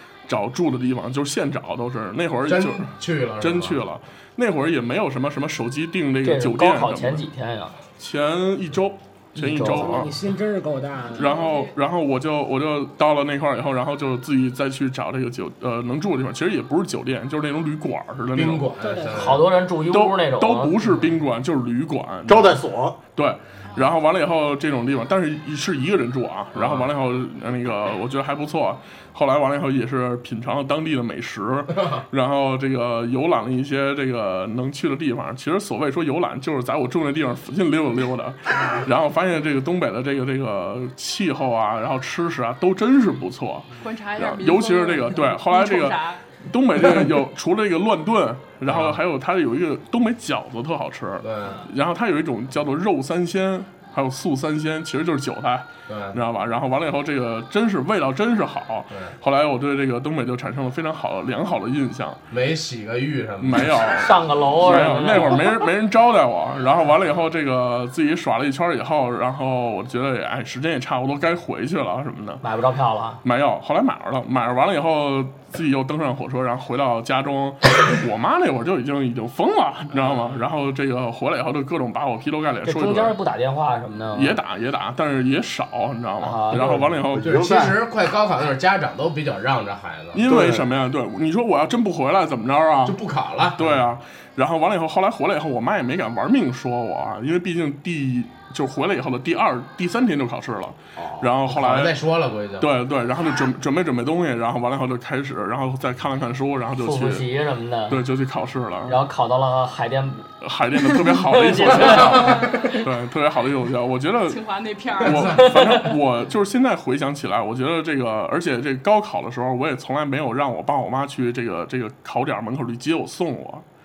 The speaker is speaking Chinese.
找住的地方，就是现找都是。那会儿就真是去了，真去了。了，那会儿也没有什么什么手机订这这个是酒高店什考么前的，几天呀，前一周，前一周啊你。心真是够大的。然后，然后我就我就到了那块儿以后，然后就自己再去找这个酒呃能住的地方，其实也不是酒店，就是那种旅馆似的那宾种，馆对对对好多人住一都屋那种啊，都不是宾馆，就是旅馆，招待所对，然后完了以后这种地方，但是是一个人住啊。然后完了以后，呃那个我觉得还不错。后来完了以后也是品尝了当地的美 食，然后这个游览了一些这个能去的地方。其实所谓说游览，就是在我住那地方附近溜达溜 达，然后发现这个东北的这个这个气候啊，然后吃食啊，都真是不错。观察一下然后民风尤其是这 个对后来这个民风啥东北这个 有除了这个乱炖，然啊后还有它有一个东北饺子特好吃，对然后它有一种叫做肉三鲜，还有素三鲜，其实就是韭菜，你知对道吧？然后完了以后，这个真是味道真是好。对，后来我对这个东北就产生了非常好的良好的印象，没洗个浴什么的。没有。上个楼啊没什有，么的啊那会儿没人没人招待我，然后完了以后，这个自己耍了一圈以后，然后我觉得也哎，时间也差不多该回去了什么的，买不着票了，没有，后来买着了，买着完了以后，自己又登上火车，然后回到家中， 我妈那会儿就已经已经疯了，你知道吗？然后这个回来以后就各种把我劈头盖脸这说一中间顿，不打电话什么的吗也打也打，但是也少，你知道吗啊？然后完了以后，就是其实快高考那会儿，家长都比较让着孩子，因为什么呀？对，你说我要真不回来怎么着啊就？不考了。对啊，然后完了以后，后来回来以后，我妈也没敢玩命说我，啊，因为毕竟第就回来以后的第二、第三天就考试了，哦然后后考来完再说了，估计就。对对，然后就准准备准备东西，然后完了以后就开始，然后再看了看书，然后就复复去习什么的，对就去考试了。然后考到了 海淀海淀的特别好的一 啊所学校， 对，特别好的一所学校。我觉得清华那片儿， 我反正我就是现在回想起来，我觉得这个，而且这个高考的时候，我也从来没有让我爸我妈去这个这个考点门口去接我送我。嗯